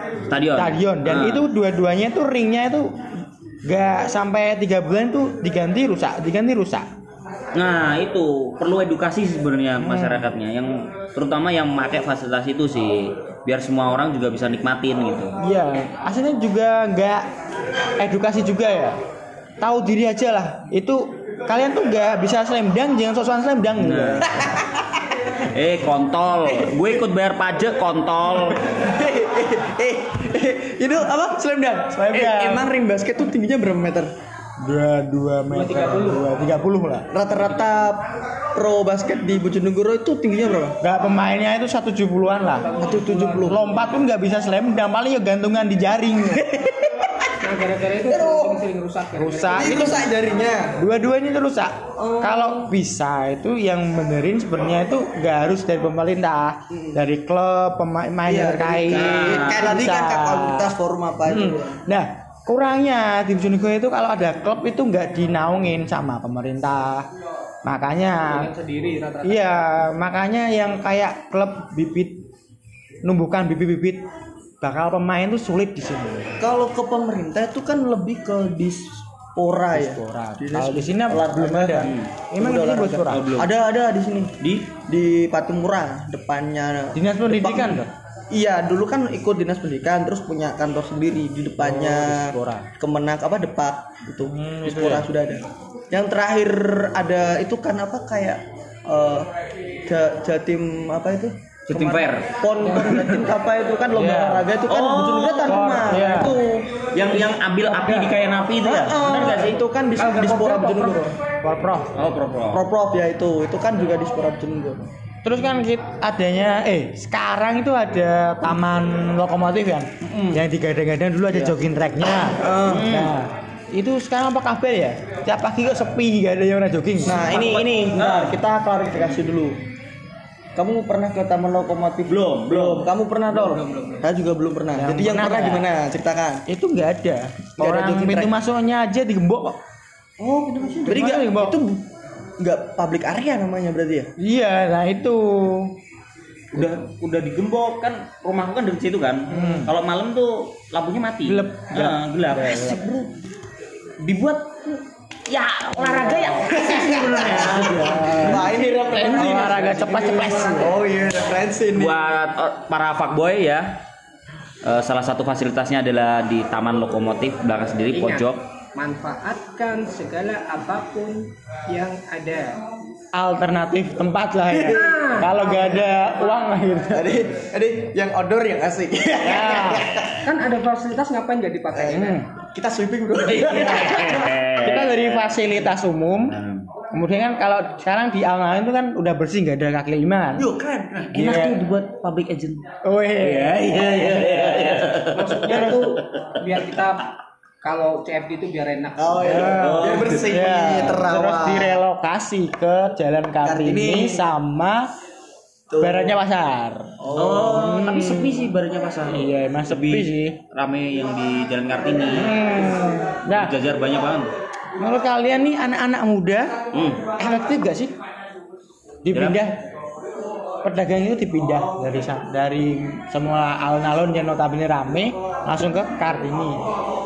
stadion stadion dan Ah. itu dua-duanya itu ringnya itu nggak sampai tiga bulan tuh diganti rusak diganti rusak Nah itu perlu edukasi sebenarnya masyarakatnya yang terutama yang pakai fasilitas itu sih biar semua orang juga bisa nikmatin gitu. iya aslinya juga nggak edukasi juga ya tahu diri aja lah itu kalian tuh nggak bisa slam dunk jangan sok-sokan slam dunk. Nah. eh kontol, gue ikut bayar pajak kontol. eh, eh, itu apa? Slam dunk. Slam Eh, dunk. emang ring basket tuh tingginya berapa meter? dua dua meter dua tiga puluh lah Rata-rata pro basket di Bojonegoro itu tingginya berapa? nggak pemainnya itu satu tujuh puluhan lah Satu tujuh puluh. lompat pun nggak bisa slam dunk paling ya gantungan di jaring Nah, gara-gara itu sering-sering rusak kan. rusak Itu rusak jarinya. dua-duanya itu rusak kalau bisa itu yang benerin sebenarnya itu nggak harus dari pemerintah dari klub pemain yang terkait Kayak tadi kan komunitas forum apa itu. Hmm. nah kurangnya di Bojonegoro itu kalau ada klub itu nggak dinaungin sama pemerintah makanya Dengan sendiri rata-rata. iya makanya yang kayak klub bibit numbuhkan bibit-bibit bakal pemain tuh sulit di sini Kalau ke pemerintah itu kan lebih ke dispora ya. Dispora. Kalau di sini olahraga. belum ada. Hmm. Emang Udah? Oh, belum. Ada ada di sini. Di Di Patimura depannya. Dinas pendidikan Depan-. Iya, dulu kan ikut dinas pendidikan terus punya kantor sendiri di depannya Dispora. Kemenak apa Depak gitu. Hmm, itu Dispora sudah ada. Yang terakhir ada itu kan apa kayak Ja- Jatim apa itu? Jatim Fair. Pon Jatim apa itu kan lomba Iya. olahraga itu kan Oh, Bojonegoro rumah. iya. Itu. yang yang ambil api di kain api itu ya? Ah, Benar sih? Itu kan di Dispora Bojonegoro. Porprov. Oh, pro pro. Proprov ya itu. Itu kan juga Dispora Bojonegoro. Terus kan kita adanya eh sekarang itu ada taman lokomotif kan. Yang digadang-gadang dulu ada Iya. jogging tracknya. Ah. Nah, itu sekarang apa kabar ya? Tiap pagi kok sepi gak ada yang jogging. Nah ini ini bentar, kita klarifikasi dulu. Kamu pernah ke Taman Lokomotif? Belum, belum. Kamu pernah dong? Saya juga belum pernah. Yang Jadi yang pernah pernah gimana? Ceritakan. itu nggak ada. Ada Orang jogging pintu masuknya aja digembok kok. Oh, gitu maksudnya. Jadi Gimana nggak nih, Mbok? itu nggak public area namanya berarti ya? Iya, nah itu. Udah udah digembok kan rumahku kan dekat situ kan. Kalau malam tuh lampunya mati. Gelap. Ah, gelap. Asik, Bro. Dibuat ya olahraga ya sebenarnya. Nah ini referensi. Olahraga ceplas-ceplas. Oh iya referensi nih. buat eh, para fuckboy ya eh, salah satu fasilitasnya adalah di taman lokomotif belakang sendiri Ingat, pojok manfaatkan segala apa pun yang ada. Alternatif tempat lah ya. Kalau nggak ada uang lah gitu. Jadi jadi yang outdoor yang asik. Ya. Kan ada fasilitas ngapain nggak dipakai? Hmm. Kita sweeping bro. Kita dari fasilitas umum Hmm. Kemudian kan kalau sekarang di alun-alun itu kan udah bersih nggak ada kaki lima kan. Yuk keren. Nah, Enak Iya. tuh dibuat public agent. Oh iya. iya iya iya. Maksudnya itu biar kita kalau CFD itu biar enak. Oh iya. Biar bersih, Ya, terawat. terus direlokasi ke Jalan Kartini Kartini. sama Tuh. Baratnya Pasar. Oh, tapi sepi sih barunya pasar. Iya, emang sepi sih. Rame yang di Jalan Kartini. Hmm. Nah, Jajar banyak banget. menurut kalian nih anak-anak muda Hmm. efektif gak sih dipindah pedagang itu dipindah dari dari semua alun-alun yang notabene rame langsung ke Kartini.